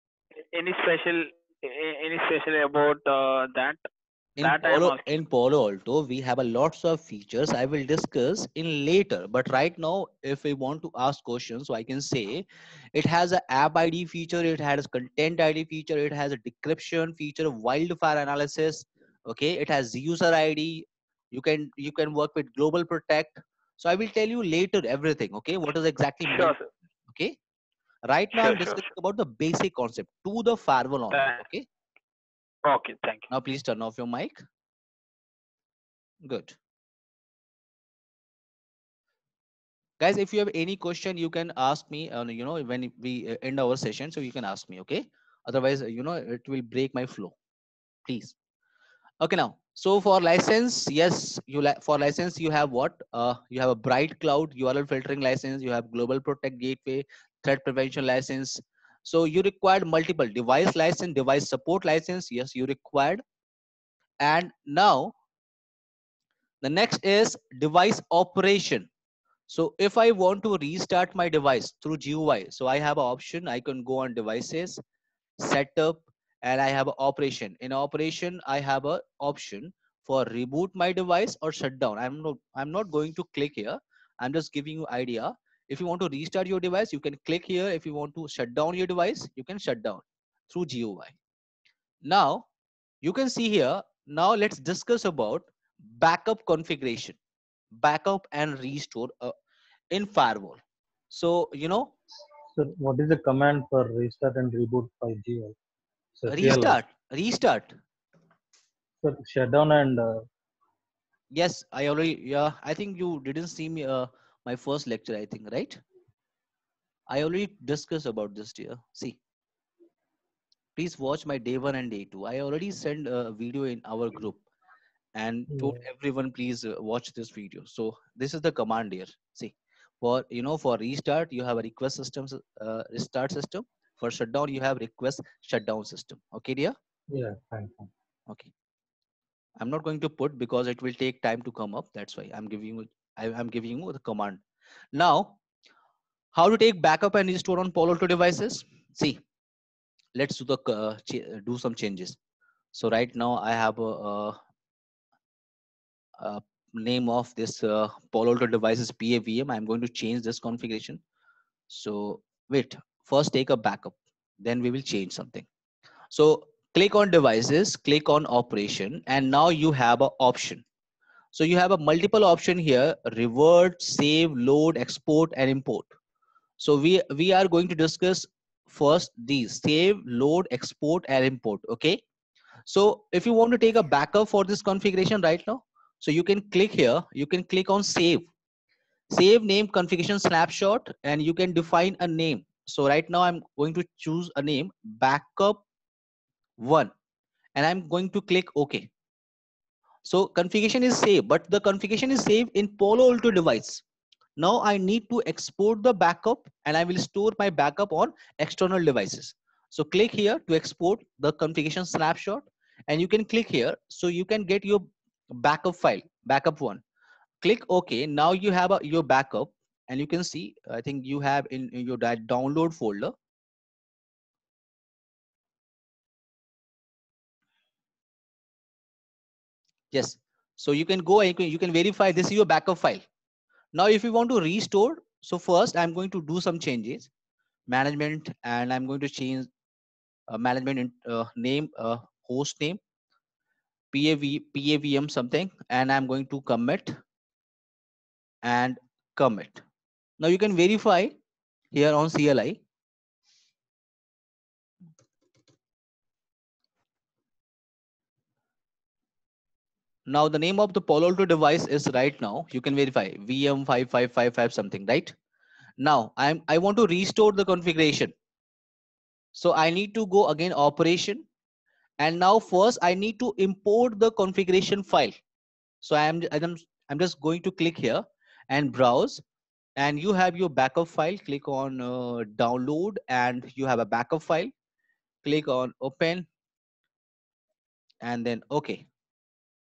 any special any special about uh, that? in Palo, in Palo Alto, we have a lots of features I will discuss in later. But right now, if we want to ask questions, so I can say it has a app ID feature, it has content ID feature, it has a decryption feature, wildfire analysis. Okay, it has user ID. You can you can work with global protect. So I will tell you later everything. Okay, what is exactly Sure, sir. Okay, right now Sure, I'm sure, discussing about the basic concept to the firewall only. Thank- Okay. Okay, thank you. Now please turn off your mic. Good. Guys, if you have any question, you can ask me, uh, you know, when we uh, end our session, so you can ask me, okay? Otherwise, uh, you know, it will break my flow. Please. Okay, now, so for license, yes, you like for license, you have what? Uh, you have a BrightCloud URL filtering license, you have global protect gateway, threat prevention license. So you required multiple device license, device support license. Yes, you required. And now the next is device operation. So if I want to restart my device through GUI, so I have an option. I can go on devices, setup, and I have an operation. In operation, I have an option for reboot my device or shut down. I'm not I'm not going to click here. I'm just giving you idea. if you want to restart your device, you can click here. If you want to shut down your device, you can shut down through GUI. Now you can see here. Now let's discuss about backup configuration, backup and restore uh, in firewall. So you know, Sir, what is the command for restart and reboot 5G? Sir, Restart, restart. Sir, shutdown and uh, Yes, I already. Yeah, I think you didn't see me. Uh, my first lecture, I think, right? I already discussed about this, dear. See, please watch my day one and day two. I already sent a video in our group and told Yeah. everyone, please uh, watch this video. So this is the command here. See, for you know, for restart, you have a request system, uh, restart system. For shutdown, you have request shutdown system. Okay, dear. yeah, fine, fine. Okay. I'm not going to put because it will take time to come up. That's why I'm giving you I, am giving you the command. Now, how to take backup and restore on Palo Alto devices? See, let's do the uh, uh, do some changes. So right now I have a, a, a name of this uh, Palo Alto devices PAVM. I'm going to change this configuration. So wait, first take a backup, then we will change something. So click on devices, click on operation, and now you have an option. So you have a multiple option here, revert, save, load, export, and import. So we, we are going to discuss first these, save, load, export, and import, okay? So if you want to take a backup for this configuration right now, so you can click here, you can click on save. Save name configuration snapshot, and you can define a name. So right now I'm going to choose a name, backup one and i'm going to click ok. So configuration is saved but the configuration is saved in palo alto device. Now i need to export the backup and i will store my backup on external devices. So click here to export the configuration snapshot and you can click here so you can get your backup file backup one. Click ok. Now you have a, your backup and you can see i think you have in, in your download folder Yes. So you can go and you can, you can verify this is your backup file. Now, if you want to restore, so first I'm going to do some changes, management, and I'm going to change uh, management uh, name, uh, host name, PAV, PAVM something, and I'm going to commit and commit. Now you can verify here on CLI. Now the name of the Palo Alto device is right now. You can verify VM5555 something, right? Now I'm I want to restore the configuration. So I need to go again operation. And now first I need to import the configuration file. So I'm I'm, I'm just going to click here and browse. And you have your backup file. Click on uh, download and you have a backup file. Click on open and then okay.